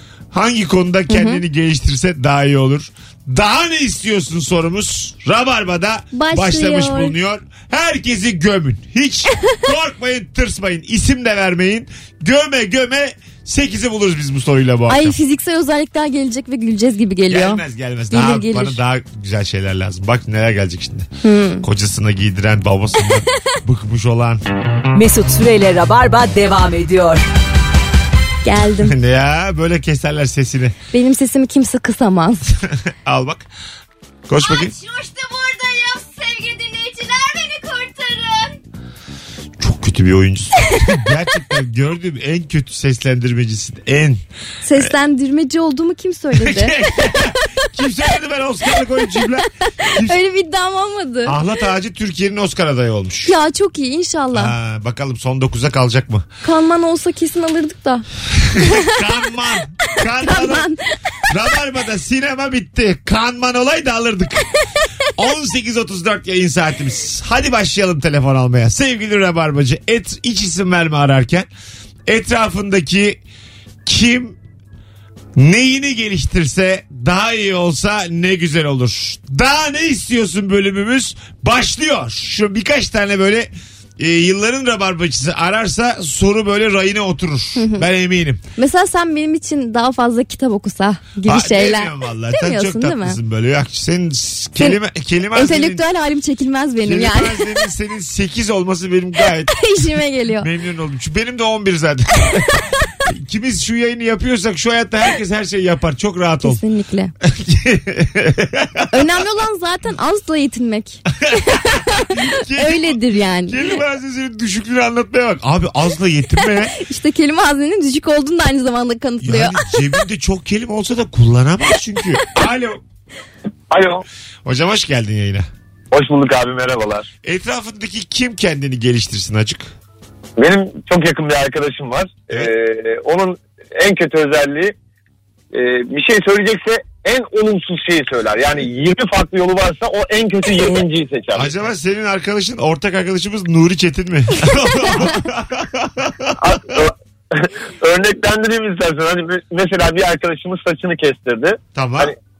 hangi konuda kendini geliştirse daha iyi olur. Daha ne istiyorsun sorumuz Rabarba'da Başlıyor. başlamış bulunuyor. Herkesi gömün. Hiç korkmayın, tırsmayın. İsim de vermeyin. Göme göme 8'i buluruz biz bu soruyla bu akşam. Ay fiziksel özellikler gelecek ve güleceğiz gibi geliyor. Gelmez gelmez. Gelir, Daha, gelir. Bana daha güzel şeyler lazım. Bak neler gelecek şimdi. Kocasına giydiren, babasına bıkmış olan. Mesut Süreyle Rabarba devam ediyor. Geldim. ne ya böyle keserler sesini. Benim sesimi kimse kısamaz. Al bak. Koş bakayım. Şuruşta buradayım. Sevgili dinleyiciler beni kurtarın. Çok kötü bir oyuncusun. Gerçekten gördüğüm en kötü seslendirmecisin. En. Seslendirmeci olduğumu kim söyledi? Kim söyledi ben Oscar'lık oyuncuyum lan? Kim- Öyle bir iddiam olmadı. Ahlat Ağacı Türkiye'nin Oscar adayı olmuş. Ya çok iyi inşallah. Ha, bakalım son 9'a kalacak mı? Kanman olsa kesin alırdık da. Kanman. Kanman. Kanman. Rabarba'da sinema bitti. Kanman olaydı alırdık. 18.34 yayın saatimiz. Hadi başlayalım telefon almaya. Sevgili Rabarbacı et, iç isim verme ararken etrafındaki kim neyini geliştirse daha iyi olsa ne güzel olur. Daha ne istiyorsun bölümümüz başlıyor. Şu birkaç tane böyle e, yılların rabarbacısı ararsa soru böyle rayına oturur. ben eminim. Mesela sen benim için daha fazla kitap okusa gibi Ha, şeyler. demiyorum vallahi. Sen Demiyorsun çok değil mi? tatlısın böyle. Yok, senin s- kelime, kelime hazinin- Entelektüel halim çekilmez benim kelime yani. hazinin senin 8 olması benim gayet İşime geliyor. memnun oldum. Çünkü benim de 11 zaten. İkimiz şu yayını yapıyorsak şu hayatta herkes her şeyi yapar. Çok rahat ol. Kesinlikle. Önemli olan zaten azla yetinmek. Öyledir yani. Kelime haznesinin düşüklüğünü anlatmaya bak. Abi azla yetinme. İşte kelime hazinenin düşük olduğunu da aynı zamanda kanıtlıyor. yani cebinde çok kelime olsa da kullanamaz çünkü. Alo. Alo. Hocam hoş geldin yayına. Hoş bulduk abi merhabalar. Etrafındaki kim kendini geliştirsin açık? Benim çok yakın bir arkadaşım var. Evet. Ee, onun en kötü özelliği e, bir şey söyleyecekse en olumsuz şeyi söyler. Yani 20 farklı yolu varsa o en kötü 20.yi seçer. Acaba senin arkadaşın ortak arkadaşımız Nuri Çetin mi? Örneklendireyim istersen. Hani me- mesela bir arkadaşımız saçını kestirdi. tamam. Hani-